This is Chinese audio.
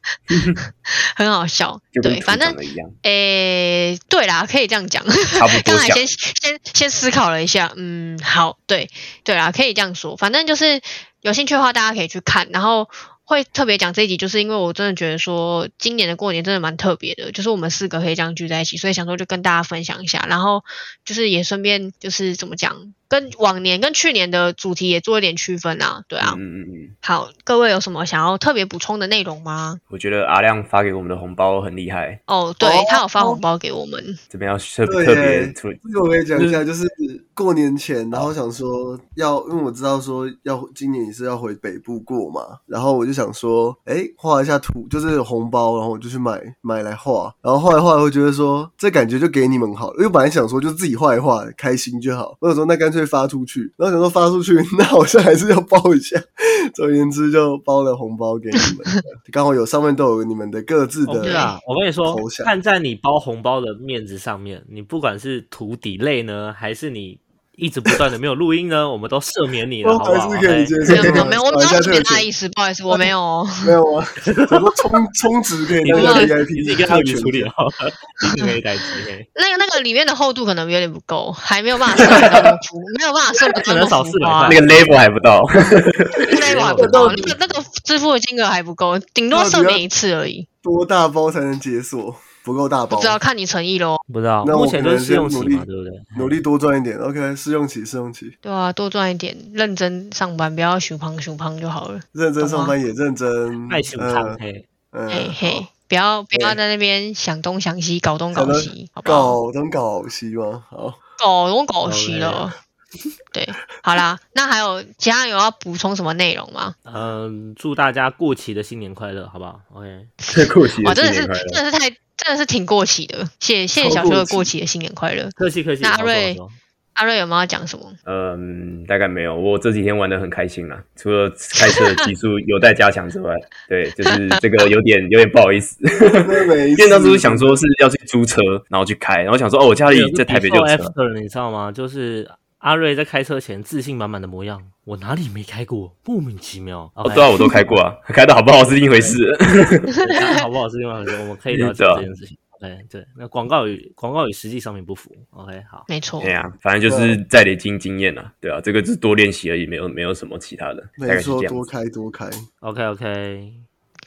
很好笑就。跟对，组反正长的一样，诶、对啦，可以这样讲。差 不刚多才像先先先思考了一下，嗯，好，对对啦，可以这样说。反正就是有兴趣的话，大家可以去看。然后会特别讲这一集，就是因为我真的觉得说，今年的过年真的蛮特别的，就是我们四个可以这样聚在一起，所以想说就跟大家分享一下。然后就是也顺便就是怎么讲，跟往年跟去年的主题也做一点区分啊，对啊。嗯嗯嗯嗯，好，各位有什么想要特别补充的内容吗？我觉得阿亮发给我们的红包很厉害，哦，对哦他有发红包给我们，这边要特对特别耶出这个我可以讲一下，就是过年前，然后想说要，因为我知道说要今年也是要回北部过嘛，然后我就想说，哎，画一下图，就是红包，然后我就去买买来画，然后画一画，我觉得说这感觉就给你们好了，因为本来想说就自己画一画，开心就好，我想说那干脆发出去，然后想说发出去， 那好像还是要包一下， 总而言之就包了红包给你们，刚好有上面都有你们的各自的。哦对啊，我跟你说投，降看在你包红包的面子上面，你不管是图抵累呢，还是你一直不断的没有录音呢，我们都赦免你了， 我好不还好？是可以 OK？接受没的，有哎没有没有，我们玩一要下特别特大权意思，不好意思，我 没有哦。没有啊，我说充 充值可以你当这个个 VIP，你自己跟他们特权处理啊好了，你可以改机会。 那个那个里面的厚度可能有点不够，还没有办法送到那么服，没有办法送到 可那能么少浮400夸块那个 level 还 不到，那个还不到，那个那个支付的金额还不够，顶啊多赦免一次而已。多大包才能解锁？不够大不包知，道看你诚意喽。不知道，那我目前可都能是试用期先努嘛，力对不对？努力多赚一点。OK，试用期，试用期，对啊，多赚一点，认真上班，不要熊胖熊胖就好了。认真上班也认真。爱熊嗯呃汤嘿，嗯，嘿嘿，不要不要在那边想东想西，搞东搞西，好不好？搞东搞西吗？好，狗都狗西好了。对，好啦，那还有其他有要补充什么内容吗？嗯，祝大家过期的新年快乐，好不好？OK，太过期哇，了，哦真的新是年快真的乐！是太真的是挺过期的，谢谢谢谢超小秋过的期过期的新年快乐。客气客气。那好说好瑞说阿瑞有没有要讲什么？嗯，大概没有。我这几天玩的很开心啦，除了开车的技 术有待加强之外，对，就是这个有点有点不好意思， 因因为当初想说是要去租车，然后去开，然后想说哦，我家里啊在台北就有 Before 车， after，你知道吗？就是阿瑞在开车前自信满满的模样，我哪里没开过？莫名其妙。哦， OK，对啊，我 都开过啊，开的好不好是另一回事。对好不好是另外一回事，我们可以了解对啊这件事情。OK，对，那广告与广告与实际上面不符。OK，好，没错对，啊呀，反啊正就是在累积经验啊，对啊，这个只是多练习而已，没有没有什么其他的，大概没是这错，样多子。开多开， OK OK，